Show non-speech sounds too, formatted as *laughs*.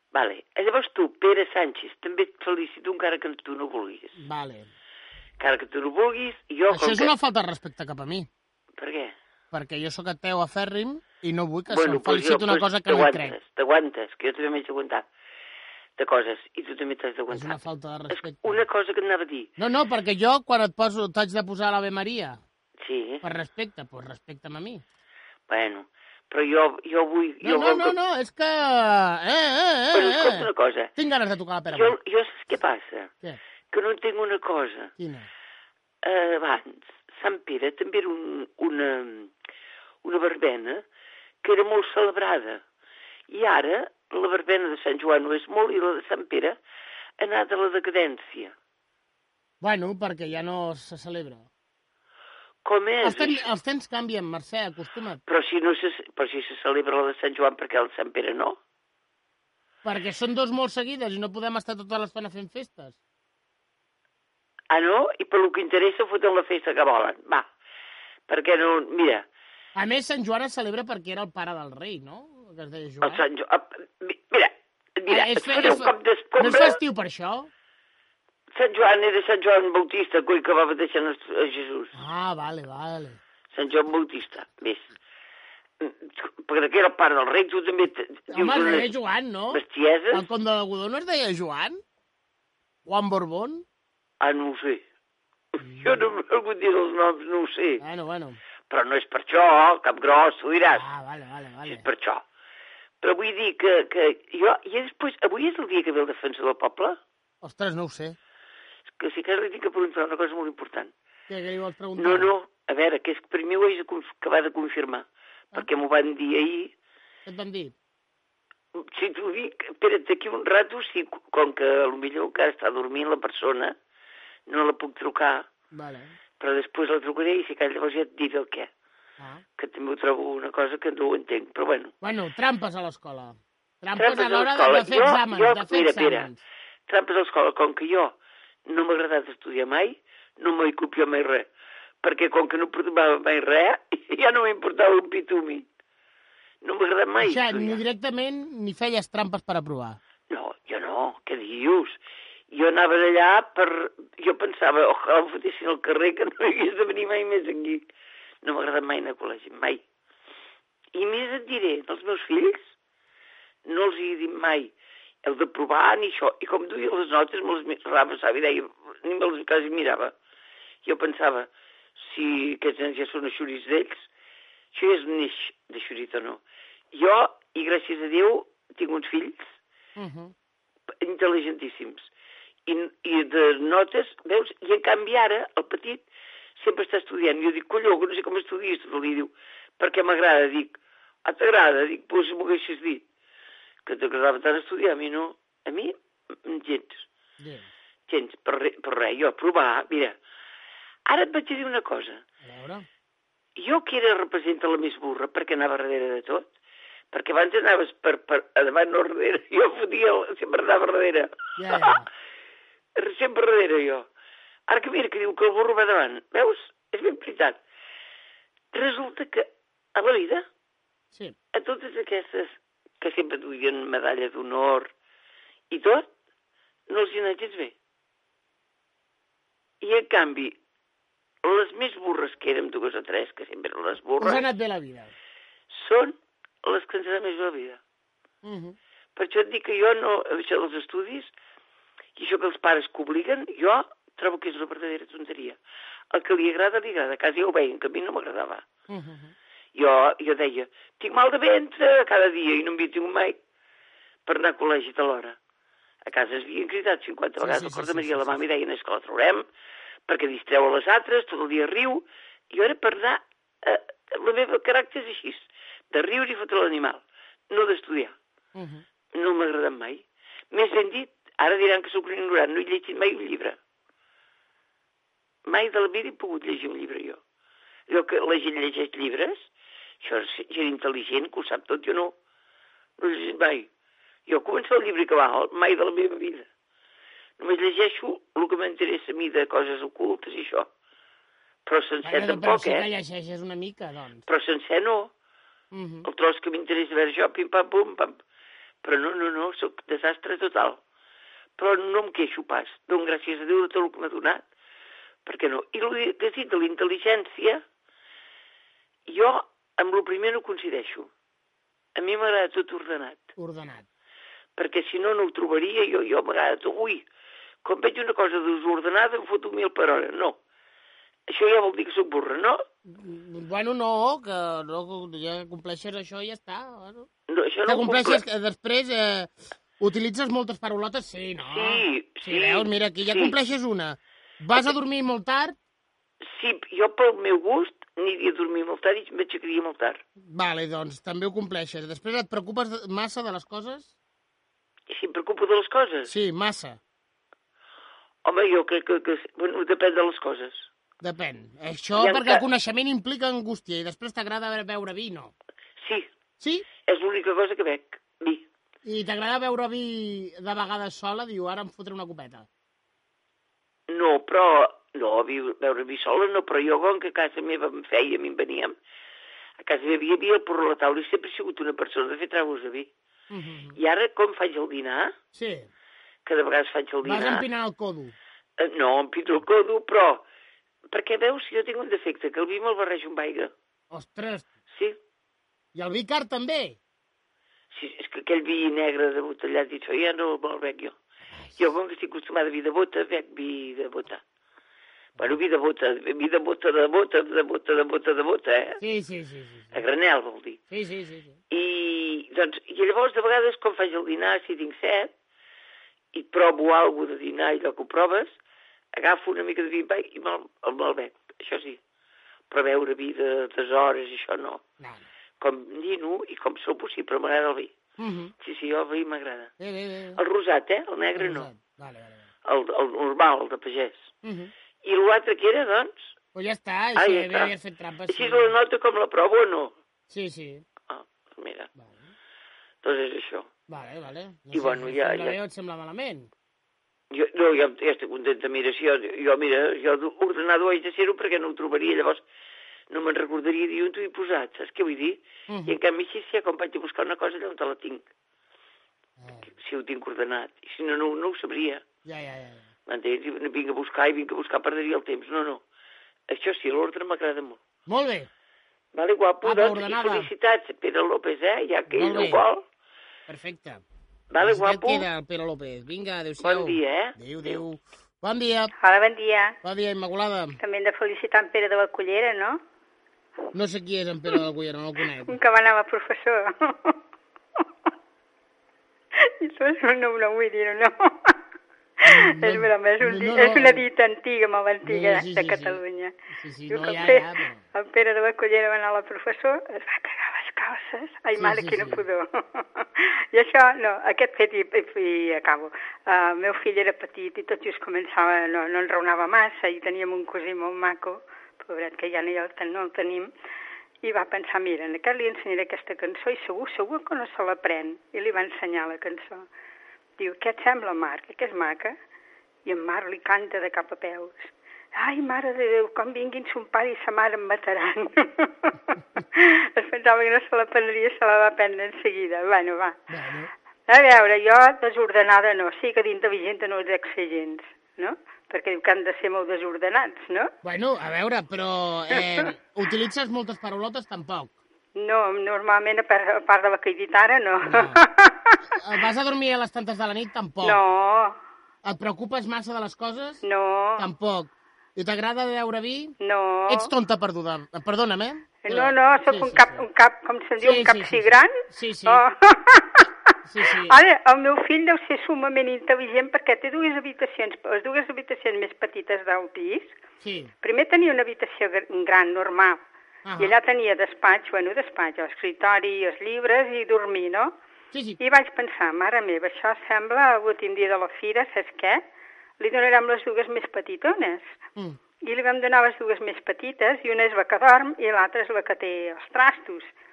Vale. Eh, Llavors tu, Pere Sánchez, també et felicito encara que tu no vulguis. Vale. Encara que tu no vulguis, jo... Això com és que... una falta de respecte cap a mi, Per què? perquè jo sóc ateu afèrrim i no vull que Bueno, se'm feliciti jo- una doncs cosa que no hi crec. t'aguantes, T'aguantes, que jo també m'haig d'aguantar de coses, i tu també t'has És d'aguantar. una falta de respecte. Una cosa que et anava a dir, No, no, perquè jo quan et poso t'haig de posar l'Ave Maria, sí, per respecte, doncs respecta'm a mi. bueno, però jo, jo vull... No, jo no, vol no, que- no, és que... Eh, eh, Però eh, escolta eh. una cosa, Tinc ganes de tocar la pera. jo, jo saps què passa? Què? Que no entenc una cosa. Quina? eh, abans, Sant Pere també era un, una, una verbena que era molt celebrada. I ara la verbena de Sant Joan ho és molt i la de Sant Pere ha anat a la decadència. Bueno, perquè ja no se celebra. Com és? Els temps, els temps canvien, Mercè, acostuma't. Però si, no se, però si se celebra la de Sant Joan, perquè el de Sant Pere no? Perquè són dos molt seguides i no podem estar tota l'estona fent festes. Ah, no? I pel que interessa foten la festa que volen. Va, perquè no... Mira, A més, Sant Joan es celebra perquè era el pare del rei, no? Que es deia el Joan. Sant Joan... mi- Mira, mira, Ah, ah, és et fe- faré és un fe- cop No és d'escombra... festiu per això? Sant Joan era Sant Joan Bautista, coi, que va batejar a Jesús. Ah, vale, vale. Sant Joan Bautista, més. Mm, Perquè era part del rei, tu també... te- Home, es unes deia Joan, no? Bestieses? El conde de Godó no es deia Joan? Juan Borbón? Ah, no ho sé. Jo no m'he volgut dir els noms, no ho sé. Bueno, bueno. Però no és per això, cap gros, tu diràs. Ah, vale, vale, És vale. per això. Però vull dir que, que jo... I després, avui és el dia que ve el defensor del poble? Ostres, no ho sé. Que si que li tinc que preguntar una cosa molt important. Què, què li vols preguntar? No, no, a veure, que és que primer ho haig de conf- acabar de confirmar. Ah. Perquè m'ho van dir ahir Què et van dir? si t'ho dic, espera't, d'aquí un rato, si, com que a lo millor encara està dormint la persona, no la puc trucar, Vale. però després la trucaré i si cal llavors ja et diré el què, Ah. que també ho trobo una cosa que no ho entenc, però bueno. Bueno, trampes a l'escola. Trampes, Trampes a a l'hora de, l'escola. de fer Jo- exàmens, jo- de fer mira, mira. exàmens. Trampes a l'escola, com que jo no m'ha agradat estudiar mai, no m'he copiat mai res, perquè com que no portava mai res, *laughs* ja no m'importava un pitumi. No m'ha agradat mai O sigui, ni estudiar. directament ni feies trampes per aprovar. No, jo no, què dius? Jo anava d'allà per... Jo pensava, ojalà em fotessin al carrer que no hagués de venir mai més aquí. No m'ha agradat mai anar a col·legi, mai. I més et diré, els meus fills no els he dit mai heu de provar ni això. I com duia les notes, me les mirava, sabi, deia, ni me les quasi mirava. Jo pensava, si aquests nens ja són aixurits d'ells, això ja és un eix de xurit o no. Jo, i gràcies a Déu, tinc uns fills Uh -huh. intel·ligentíssims. I, I de notes, veus? I en canvi ara, el petit, sempre està estudiant. I jo dic, colló, que no sé com estudies. Però li diu, perquè m'agrada. Dic, ah, t'agrada? Dic, doncs m'ho haguessis dit. Que t'agradava tant estudiar, a mi no. A mi, mm, gens. Bé, Gens, per, re, per res. Jo, provar, mira. Ara et vaig a dir una cosa. a veure... Jo que era representa la més burra, perquè anava darrere de tot, perquè abans anaves per, per a davant o darrere, *laughs* jo fotia, el- sempre anava darrere. Ja, ja. sempre darrere jo. Ara que mira, que diu que el burro va davant, veus? És ben veritat. Resulta que a la vida, Sí. a totes aquestes que sempre duien medalla d'honor i tot, no els hi ha anat gens bé. I en canvi, les més burres que érem dues o tres, que sempre eren Us les ha burres, anat bé la vida. són les que ens han anat més bé la vida. Uh -huh. Per això et dic que jo no, això dels estudis, i això que els pares que obliguen, jo trobo que és una verdadera tonteria. El que li agrada, li agrada. A casa ja ho veien, que a mi no m'agradava. Uh -huh. Jo, jo deia, tinc mal de ventre cada dia i no m'havia tingut mai per anar a col·legi de l'hora. A casa ens havien cridat 50 Sí, vegades, sí, sí, sí, recorda sí, sí, Maria, sí, sí, la sí, mama i deien, és que la traurem, perquè distreu a les altres, tot el dia riu. Jo era per anar... Eh, el meu caràcter és així, de riure i fotre l'animal, no d'estudiar. Uh -huh. No m'ha agradat mai. Més ben dit, ara diran que sóc un ignorant, no he llegit mai un llibre. Mai de la vida he pogut llegir un llibre jo. Allò que la gent llegeix llibres, això és gent intel·ligent que ho sap tot, jo no. No he llegit mai. Jo començo el llibre que va, mai de la meva vida. Només llegeixo el que m'interessa a mi de coses ocultes i això. Però sencer Vaja, però tampoc, sí que eh? llegeixes una mica, doncs. Però sencer no. Mhm. el tros que m'interessa veure jo, pim, pam, pum, pam. Però no, no, no, sóc desastre total. Però no em queixo pas. Dono gràcies a Déu de tot el que m'ha donat. Perquè no. I el que has dit de la intel·ligència, jo amb el primer no coincideixo. A mi m'agrada tot ordenat Ordenat. perquè si no, no ho trobaria. Jo, jo m'agrada tot. Ui, quan veig una cosa desordenada em foto mil per hora. No. Això ja vol dir que sóc burra, no? Mm, Bueno, no, que no, que ja compleixes això i ja està. Bueno. no Que això no ho compleixes, comple- que després eh, utilitzes moltes paraulotes, sí, no? Sí, Si sí, veus, mira, aquí ja sí. compleixes una. Vas a dormir molt tard? Sí, jo pel meu gust aniria a dormir molt tard i m'aixecaria molt tard. Vale, doncs també ho compleixes. Després et preocupes de- massa de les coses? I si em preocupo de les coses? Sí, massa. Home, jo crec que, que bueno, depèn de les coses. Depèn. eh? Això I en perquè el ca- coneixement implica angústia i després t'agrada veure- beure vi, no? Sí, Sí? és l'única cosa que veig. Vi. I t'agrada beure vi de vegades sola? Diu, ara em fotré una copeta. No, però... No, vi, veure vi sola no, però jo com que a casa meva em feia, a mi em veníem, a casa meva hi havia el porro a la taula i sempre he sigut una persona de fer tragos de vi. Mhm. I ara, com faig el dinar, Sí, que de vegades faig el vas dinar... empinant el codo. Eh, No, empino el codo, però... Perquè veus, jo tinc un defecte, que el vi me'l barrejo amb aigua. Ostres, Sí, i el vi car també? Sí, és que aquell vi negre de botellat, això ja no el vol bec jo. Jo, com que estic acostumada a vi de bota, bec vi de bota. Bueno, vi de bota, vi de bota, de bota, de bota, de bota, de bota, eh? Sí, sí, sí. sí. A granel, vol dir. Sí, sí, sí. sí. I, doncs, i llavors, de vegades, quan faig el dinar, si tinc set, i provo alguna de dinar i allò que ho proves, agafo una mica de vi amb aigua i me'l me me'l bec, això sí. Però beure vi de deshores, això no. No, no. Com dino i com sopo, sí, però m'agrada el vi. Mhm. Sí, sí, jo el vi m'agrada. Bé, bé, bé. El rosat, eh? El negre no. Vale, vale, vale. El, el normal, el de pagès. Mhm. I l'altre que era, doncs? Pues ja està, Ah, així, ja bé, està. havies fet trampes. Així és la nota com la prova o no? Sí, sí. Ah, doncs mira, Vale, doncs és això. vale. vale. No I bueno, si et ja- sembla ja- Bé, o et sembla malament? Jo, no, jo, jo estic contenta, mira, si jo, jo mira, jo ordenado ho haig de ser-ho perquè no ho trobaria, llavors no me'n recordaria dir on t'ho he posat, saps què vull dir? Mhm. I en canvi així, si ja quan vaig a buscar una cosa, allà on te la tinc, Ah, si ho tinc ordenat, i si no, no, no ho sabria, Ja, ja, ja. ja. m'entens? I no vinc a buscar i vinc a buscar, perdria el temps, no, no. Això sí, l'ordre m'agrada molt. Molt bé, Vale, guapo, Apa, doncs, i ordenada. felicitats, Pere López, eh? Ja que ell Ah, Molt no bé. vol. perfecte. Vale, Felicitat guapo. queda el Pere López. Vinga, adéu-siau. Bon dia, eh? Adéu, adéu. Bon dia. Hola, bon dia. Bon dia, Immaculada. També hem de felicitar en Pere de la Cullera, no? No sé qui és en Pere de la Cullera, no el conec. Un que va anar amb el *laughs* professor. I tu és un nom, no vull dir-ho, no? no, és broma, és, un, Mm, no, di- no, és una no. dita antiga, molt antiga, No, sí, de sí, sí. Catalunya. Sí, sí, Diu no, que ja, el, Pere, ja, però... el Pere de la Cullera va anar al professor, es va cagar les calces. Ai, Sí, mare, sí, quina sí. *laughs* pudor. I això, no, aquest fet, i, i, i acabo. Uh, el meu fill era petit i tot just començava, no, no enraonava massa i teníem un cosí molt maco, pobret, que ja no, ja el, ten, no el tenim, i va pensar, mira, en aquest li ensenyaré aquesta cançó i segur, segur que no se l'aprèn. I li va ensenyar la cançó. Diu, què et sembla, Marc? Que és maca? I en Marc li canta de cap a peus. Ai, mare de Déu, quan vinguin son pare i sa mare em mataran. *laughs* es pensava que no se la prendria, se la va prendre en seguida. Bueno, va. Bueno, A veure, jo desordenada no, sí que d'intel·ligent no dec ser gens, no? Perquè diu que han de ser molt desordenats, no? bueno, a veure, però eh, *laughs* utilitzes moltes paraulotes tampoc. No, normalment, a part, a part de la que he dit ara, no. No. Eh, Vas a dormir a les tantes de la nit? Tampoc. No, Et preocupes massa de les coses? no, Tampoc. I t'agrada beure vi? no. Ets tonta perduda. Eh, Perdona'm, eh? No, no, sóc Sí, un sí, cap, sí. un cap, com se'n diu, Sí, un cap sí, sí, si sí. gran. Sí, sí. Oh. Sí, sí. Ara, el meu fill deu ser sumament intel·ligent perquè té dues habitacions, les dues habitacions més petites del pis. Sí. Primer tenia una habitació gr- gran, normal, Ah, i allà tenia despatx, bueno, despatx, l'escriptori, els llibres i dormir, no? Sí, sí. I vaig pensar, mare meva, això sembla l'últim dia de la fira, saps què? Li donarem les dues més eh?" petitones. Mm. I li vam donar les dues més petites, i una és la que dorm i l'altra és la que té els trastos.